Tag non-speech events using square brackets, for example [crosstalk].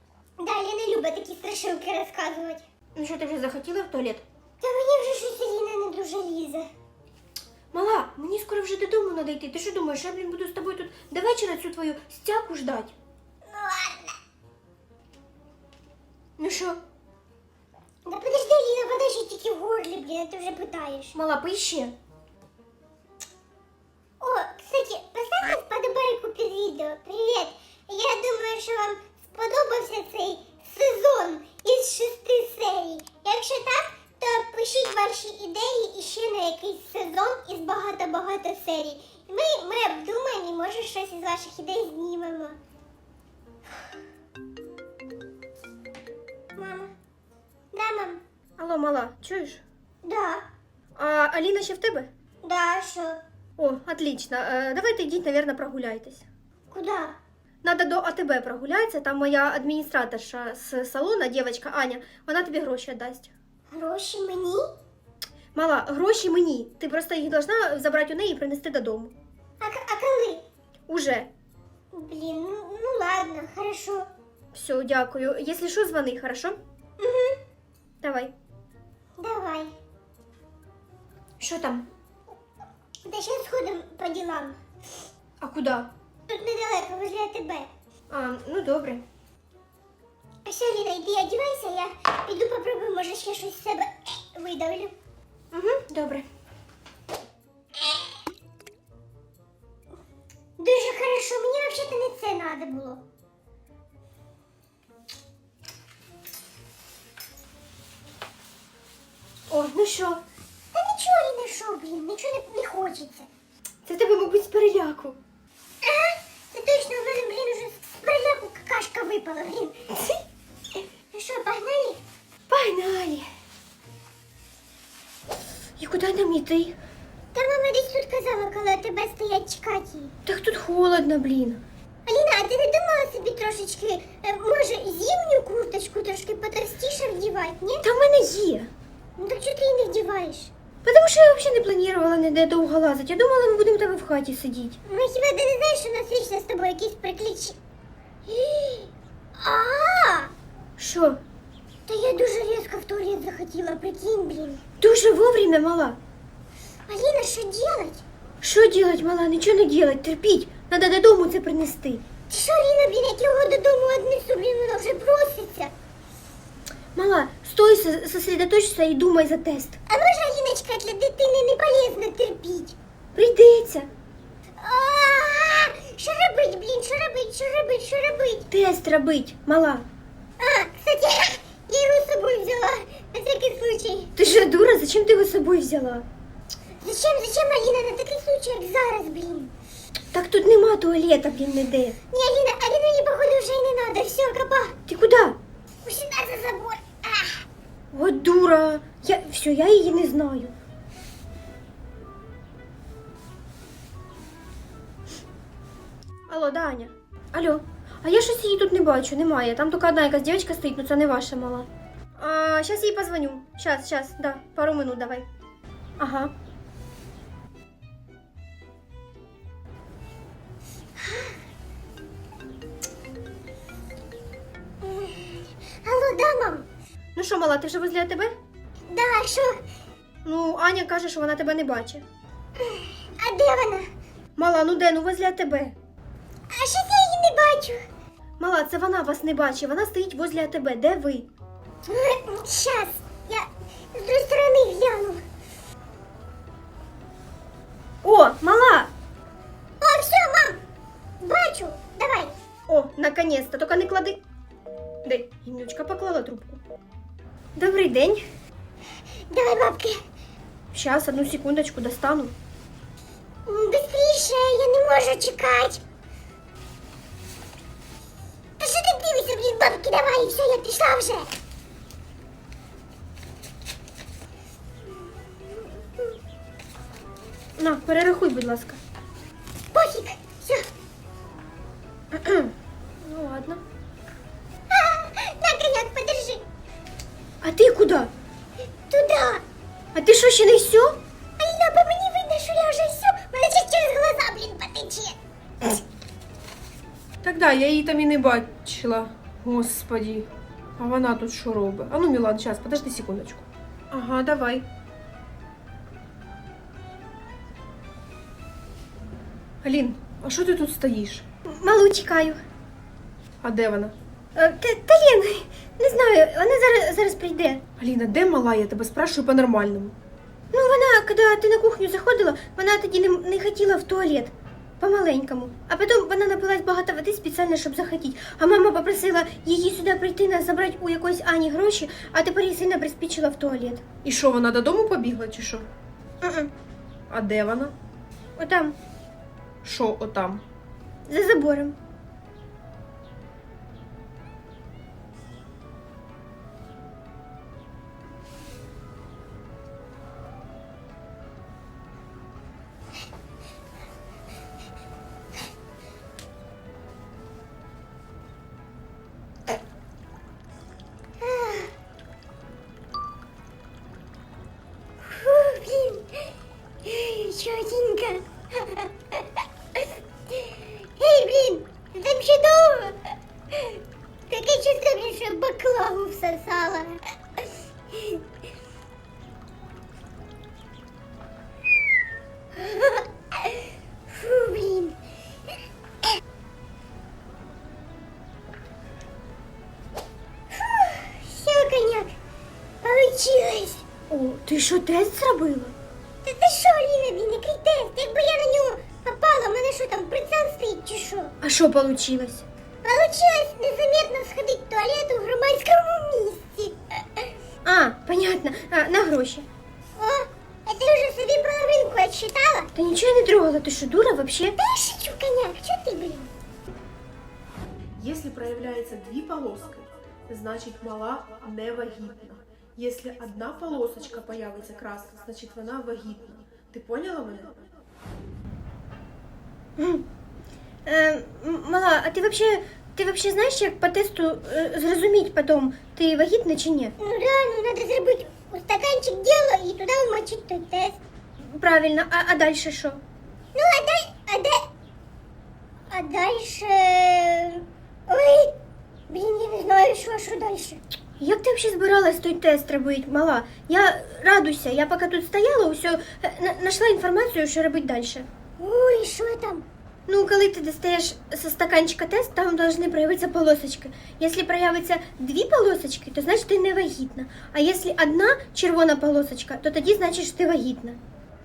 Да, Лена любить такі страшилки розказувати. Ну що, ти вже захотіла в туалет? Та мені вже щось Аліна не дуже лізе. Мала, мені скоро вже додому треба йти. Ти що думаєш, я, блін, буду з тобою тут до вечора цю твою стяку ждать? Ну ладно. Ну що, Да подожди, Аліна, подожди, тільки в горлі, блін, а ти вже питаєш. мала, пий ще. О, кстати, поставте вподобайку під відео. Привіт! Я думаю, що вам сподобався цей сезон із шести серій. Якщо так, то пишіть ваші ідеї і ще на якийсь сезон із багато-багато серій. Ми, ми обдумаємо і може щось із ваших ідей знімемо. Мама. Да, мам. Алло, мала, чуєш? Да. А Аліна ще в тебе? Да, що? О, отлично. Е, давайте йдіть, наверное, прогуляйтесь. Куда? Надо до АТБ прогулятися, там моя адміністраторша з салона, дівчинка Аня, вона тобі гроші дасть. Гроші мені? Мала, гроші мені. Ти просто їх должна забрати у неї і принести додому. А, а коли? Уже. Блин, ну, ну ладно, хорошо. Все, дякую. Якщо що, звони, хорошо? Угу. Давай. Давай. Що там? Да сейчас сходим по делам. А куди? Тут недалеко, возле тебе. А, ну добре. Все, Ліна, йди одівайся, я піду попробую, може ще щось з себе видавлю. Угу, добре. Дуже хорошо, мені взагалі не це треба було. О, ну що? Та нічого не знайшов, блін, нічого не, не хочеться. Це в тебе, мабуть, з переляку. Ага, це точно в мене, блін, уже з переляку какашка випала, блін. [laughs] Що, погнали? Погнали. І куди нам йти? Та мама десь тут казала, коли тебе стоять чекати. Так тут холодно, блін. Аліна, а ти не думала собі трошечки, е, може, зимню курточку трошки потовстіше вдівати, ні? Та в мене є. Ну так чого ти її не вдіваєш? Потому що я взагалі не планувала ніде довго лазити. Я думала, ми будемо в тебе в хаті сидіти. Ну хіба ти не знаєш, що у нас вічно з тобою якісь приключення? Що? та я дуже різко в туалет захотіла, прикинь, блін. Дуже вовремя, мала. Аліна, що делать? Що делать, мала? Нічого не делать, терпіть. Надо додому це принести. Ти що, Аліна, блін, як його додому однесу, блін, вона вже проситься. Мала, стой, со- сосредоточься і думай за тест. А може, Аліночка, для дитини не полезно терпіть? Прийдеться. А, Що робить, блін, що робить, що робить, що робить? Тест робить, мала. А, кстати, я його з собою взяла, на всякий Ти що, дура, зачем ти його з собою взяла? Зачем, зачем, Аліна, на такий случай, як зараз, блін? Так тут нема туалета, блін, ніде. Ні, Аліна, Аліна, їй, походу, вже й не надо, все, капа. Ти куди? Сюда за забор. А, От дура. Я все, я її не знаю. Алло, Даня. Алло. А я щось її тут не бачу, немає. Там тільки одна якась дівчинка стоїть, ну це не ваша мала. А, щас їй позвоню. Щас, щас, да, пару минут давай. Ага. [gasps] Алло, да, мам? Ну що, мала, ти вже возле тебе? Да, що? Ну, Аня каже, що вона тебе не бачить. А де вона? Мала, ну де, ну возле тебе. А що я її не бачу? Мала, це вона вас не бачить, вона стоїть возле тебе. Де ви? Щас, я з другої сторони гляну. О, мала! О, все, мам, бачу, давай. О, наконец-то, только не клади. Дай, гімнючка поклала трубку. Добрий день. Давай, бабки. Сейчас, одну секундочку достану. М, Быстріше, я не можу чекати. Та що ти дивишся, блін, бабки, давай, все, я пішла вже. На, перерахуй, будь ласка. Пофіг, все. [clears throat] Ну ладно. На, коняк, подержи. А ти куди? Туда. А ти що ще не все? Аліна, по мені видно, що я вже все. Мене ще через глаза, блін, потече. Так да, я її там і не бачила. Господі. А вона тут що робить? А ну, Мілан, зараз, подожди секундочку. Ага, давай. Алін, а що ти тут стоїш? Малу чекаю. А де вона? Е, Та, та Лін, не знаю, вона зараз, зараз прийде. Аліна, де мала? Я тебе спрашиваю по-нормальному. Ну, вона, коли ти на кухню заходила, вона тоді не, не хотіла в туалет. По-маленькому. А потім вона напилась багато води спеціально, щоб захотіти. А мама попросила її сюди прийти нас забрати у якоїсь Ані гроші, а тепер їй сильно приспічила в туалет. І що, вона додому побігла чи що? М-м. А де вона? Отам, Що отам? за забором. Що, тест зробила? Та ти що, Ліна, блін, який тест? Якби я на нього попала, в мене що там, прицел стоїть чи що? А що получилось? Получилось незаметно сходити в туалет у громадському місці. А, понятно, а, на гроші. О, а ти вже собі половинку отсчитала? Та нічого я не трогала, ти що, дура вообще? Та я шучу, коняк, що ти, блін? Если проявляется две полоски, значит мала не вагітна. Если одна полосочка появиться краска, значит вона вагітна. Ти поняла мене? Е, мала, а ти вообще, ти вообще знаєш, як по тесту е, зрозуміти потім, ти вагітна чи ні? Ну да, ну надо зробити у стаканчик діло і туди вмочити той тест. Правильно, а, а далі що? Ну, а дай, а дай, а дальше... Ой, блін, я не знаю, що, що дальше. Як ти взагалі збиралась той тест робити, мала? Я радуйся, я поки тут стояла, все, знайшла інформацію, що робити далі. Ой, що там? Ну, коли ти достаєш со стаканчика тест, там должны проявитися полосочки. Якщо проявиться дві полосочки, то значить ти не вагітна. А якщо одна червона полосочка, то тоді значить, що ти вагітна.